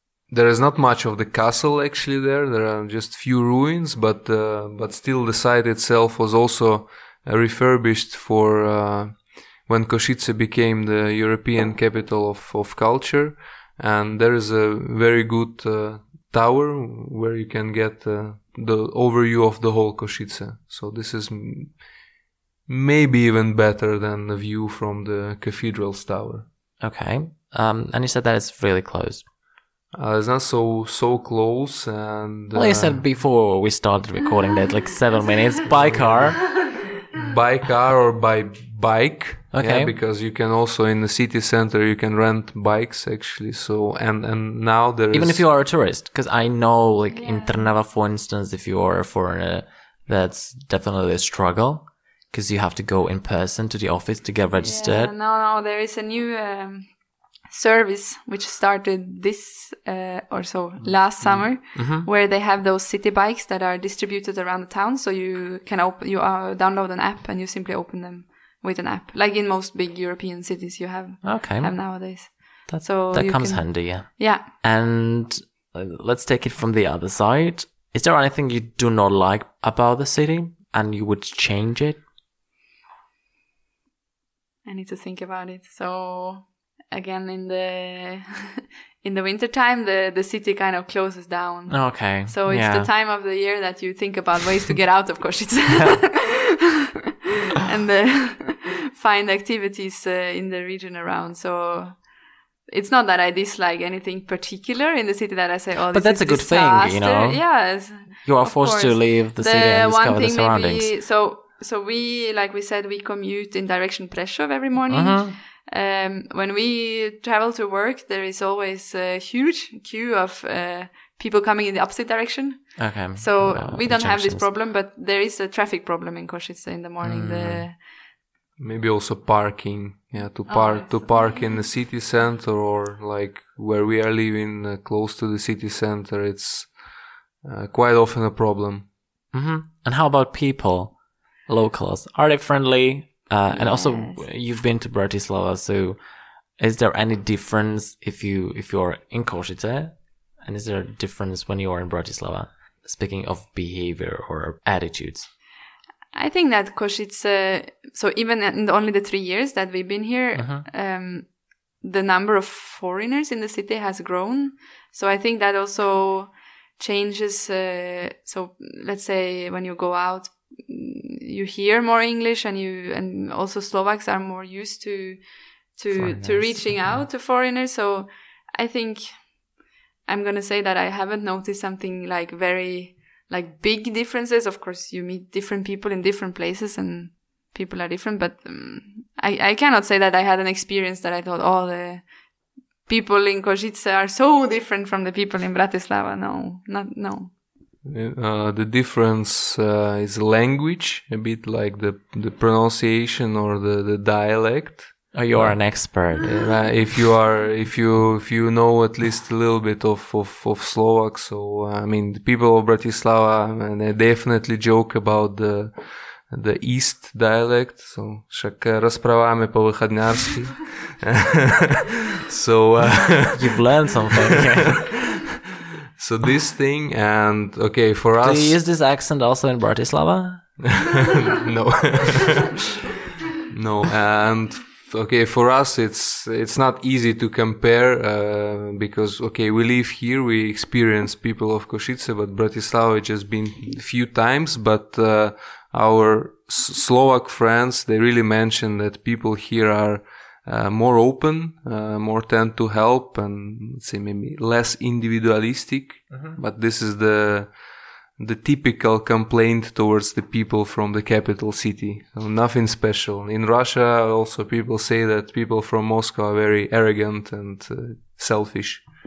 there is not much of the castle actually there. There are just few ruins, but uh, but still the site itself was also refurbished for uh, when Košice became the European capital of, of culture. And there is a very good uh, tower where you can get uh, the overview of the whole Košice. So this is m- maybe even better than the view from the cathedral's tower. Okay. Um, and you said that it's really close. Uh, it's not so so close, and Well, you uh, said before we started recording that like seven minutes by car. By car or by bike. Okay. Yeah, because you can also in the city center you can rent bikes actually. So and and now there Even if you are a tourist, because I know, like in Trnava, for instance, if you are a foreigner, that's definitely a struggle because you have to go in person to the office to get registered. Yeah, no, no, there is a new um, service which started this uh, or so last summer, where they have those city bikes that are distributed around the town. So you can open, you uh, download an app and you simply open them with an app, like in most big European cities you have Okay, have nowadays. that, so that comes can- handy, yeah. Yeah, And uh, let's take it from the other side. Is there anything you do not like about the city and you would change it? I need to think about it. So again, in the in the winter time, the the city kind of closes down. Okay. So it's yeah. the time of the year that you think about ways to get out of Košice and uh, find activities uh, in the region around. So it's not that I dislike anything particular in the city that I say, oh, But that's is a good thing, you know? Yes, You are forced to leave the, city and discover the surroundings. maybe so so we like we said we commute in direction Prešov every morning. Mhm. Um, when we travel to work, there is always a huge queue of uh, people coming in the opposite direction. Okay. So Uh, we don't have this problem, but there is a traffic problem in Košice in the morning. Mm. The maybe also parking. Yeah, to Oh, park yes. to park in the city center or like where we are living uh, close to the city center. It's uh, quite often a problem. hmm And how about people, locals? Are they friendly? Uh, and also, you've been to Bratislava, so is there any difference if you if you're in Košice, and is there a difference when you are in Bratislava? Speaking of behavior or attitudes. I think that Košice, so even in only the three years that we've been here, Uh-huh. um, the number of foreigners in the city has grown. So I think that also changes. Uh, so let's say when you go out, you hear more English, and you and also Slovaks are more used to to to Foreigners, reaching yeah. out to foreigners. So I think I'm gonna say that I haven't noticed something like very like big differences. Of course, you meet different people in different places and people are different, but um, I, I cannot say that I had an experience that I thought, oh, the people in Košice are so different from the people in Bratislava. No, not, no. Uh, the difference uh, is language, a bit like the the pronunciation or the, the dialect. Oh, you are an expert. Uh, if you are, if you if you know at least a little bit of of, of Slovak, so uh, I mean, the people of Bratislava, and they definitely joke about the the East dialect, so však rozprávame po vychadňarsky. so uh, You've learned something. so this thing and okay for us Do you use this accent also in Bratislava? no no and okay for us it's it's not easy to compare uh, because okay we live here we experience people of Košice but Bratislava just been a few times but uh, our Slovak friends they really mention that people here are uh, more open, uh, more tend to help, and let's say maybe less individualistic. But this is the the typical complaint towards the people from the capital city. So nothing special. In Russia, also people say that people from Moscow are very arrogant and uh, selfish.